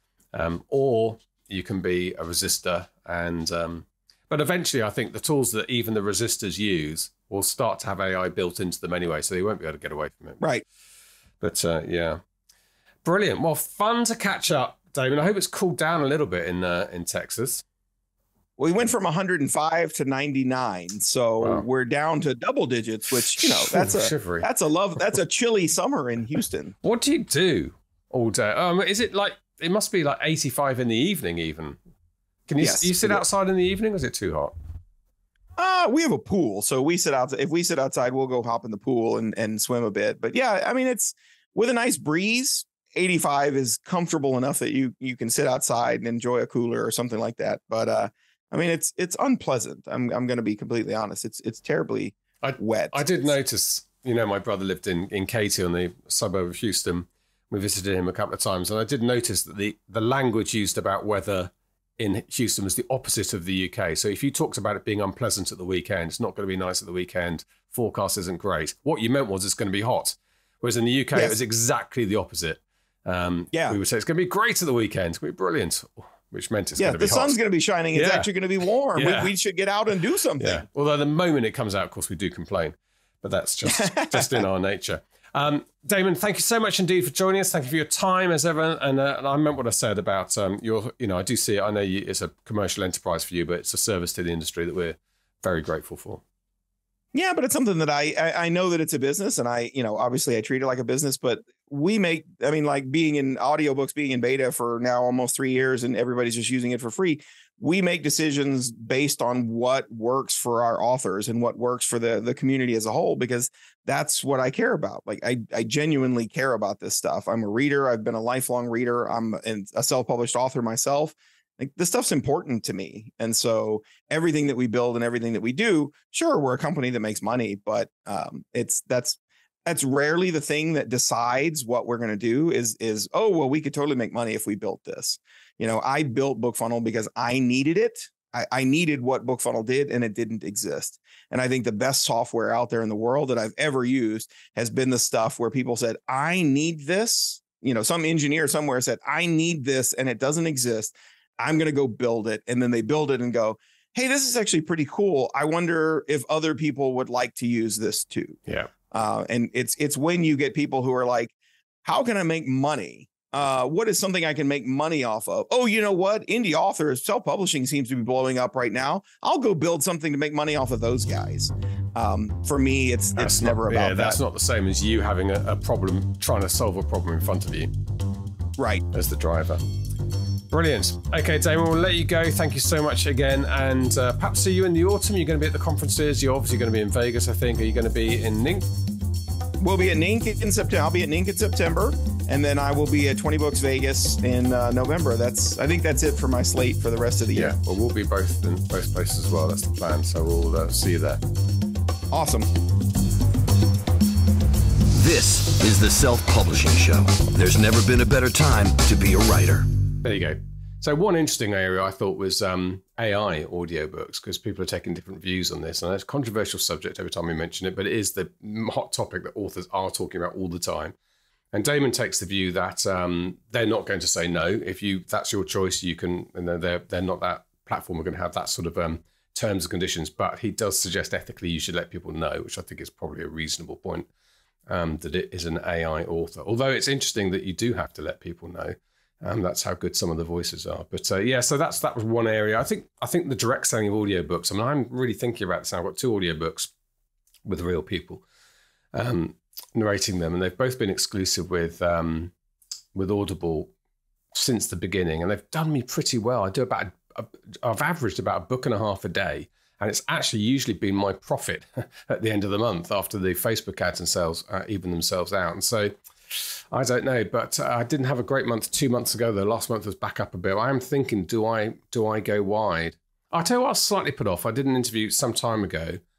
Um, or you can be a resistor and um, but eventually I think the tools that even the resistors use will start to have AI built into them anyway, so they won't be able to get away from it. Right. But uh, yeah, brilliant. Well, fun to catch up, Damon. I hope it's cooled down a little bit in uh, in Texas. We went from 105 to 99, so wow. we're down to double digits, which you know that's a that's a love that's a chilly summer in Houston. What do you do all day? Um, is it like it must be like 85 in the evening, even. Can you, yes, you sit outside in the evening or is it too hot? Uh, we have a pool. So we sit outside. If we sit outside, we'll go hop in the pool and, and swim a bit. But yeah, I mean, it's with a nice breeze. 85 is comfortable enough that you you can sit outside and enjoy a cooler or something like that. But uh, I mean, it's it's unpleasant. I'm I'm going to be completely honest. It's it's terribly I, wet. I did notice. You know, my brother lived in in Katy on the suburb of Houston, we visited him a couple of times, and I did notice that the the language used about weather in Houston was the opposite of the UK. So if you talked about it being unpleasant at the weekend, it's not going to be nice at the weekend. Forecast isn't great. What you meant was it's going to be hot. Whereas in the UK, yes. it was exactly the opposite. Um, yeah, we would say it's going to be great at the weekend. It's going to be brilliant, which meant it's yeah, going to be hot. the sun's going to be shining. It's yeah. actually going to be warm. Yeah. We, we, should get out and do something. Yeah. Although the moment it comes out, of course, we do complain, but that's just just in our nature. Um, Damon, thank you so much indeed for joining us. Thank you for your time as ever. And, uh, and I meant what I said about um, your, you know, I do see it. I know you, it's a commercial enterprise for you, but it's a service to the industry that we're very grateful for. Yeah, but it's something that I, I, I know that it's a business, and I you know obviously I treat it like a business. But we make I mean like being in audiobooks, being in beta for now almost three years, and everybody's just using it for free we make decisions based on what works for our authors and what works for the the community as a whole because that's what I care about. Like I I genuinely care about this stuff. I'm a reader. I've been a lifelong reader. I'm a self-published author myself. Like this stuff's important to me. And so everything that we build and everything that we do, sure, we're a company that makes money, but um, it's that's that's rarely the thing that decides what we're going to do is is oh well we could totally make money if we built this you know, I built BookFunnel because I needed it. I, I needed what BookFunnel did, and it didn't exist. And I think the best software out there in the world that I've ever used has been the stuff where people said, I need this. You know, some engineer somewhere said, I need this, and it doesn't exist. I'm going to go build it. And then they build it and go, hey, this is actually pretty cool. I wonder if other people would like to use this too. Yeah. Uh, and it's it's when you get people who are like, how can I make money? Uh, what is something I can make money off of? Oh, you know what? Indie authors, self publishing seems to be blowing up right now. I'll go build something to make money off of those guys. Um, for me, it's that's it's not, never about yeah, That's not the same as you having a, a problem, trying to solve a problem in front of you. Right. As the driver. Brilliant. Okay, Damon, we'll let you go. Thank you so much again. And uh, perhaps see you in the autumn. You're going to be at the conferences. You're obviously going to be in Vegas, I think. Are you going to be in Ninc? We'll be at Ninc in September. I'll be at Ninc in September, and then I will be at 20 Books Vegas in uh, November. That's I think that's it for my slate for the rest of the year. Yeah, well, we'll be both in both places as well. That's the plan. So we'll uh, see you there. Awesome. This is the Self Publishing Show. There's never been a better time to be a writer. There you go. So one interesting area I thought was um, AI audiobooks because people are taking different views on this, and it's a controversial subject every time we mention it, but it is the hot topic that authors are talking about all the time. And Damon takes the view that um, they're not going to say no if you that's your choice. You can, and they're they're not that platform are going to have that sort of um, terms and conditions. But he does suggest ethically you should let people know, which I think is probably a reasonable point. Um, that it is an AI author. Although it's interesting that you do have to let people know. Um, that's how good some of the voices are. But uh, yeah, so that's that was one area. I think I think the direct selling of audiobooks. I mean, I'm really thinking about this. Now. I've got two audiobooks with real people um, narrating them, and they've both been exclusive with um, with Audible since the beginning, and they've done me pretty well. I do about a, I've averaged about a book and a half a day, and it's actually usually been my profit at the end of the month after the Facebook ads and sales uh, even themselves out. And so I don't know, but uh, I didn't have a great month two months ago. The last month was back up a bit. I am thinking, do I do I go wide? I'll tell you what, I was slightly put off. I did an interview some time ago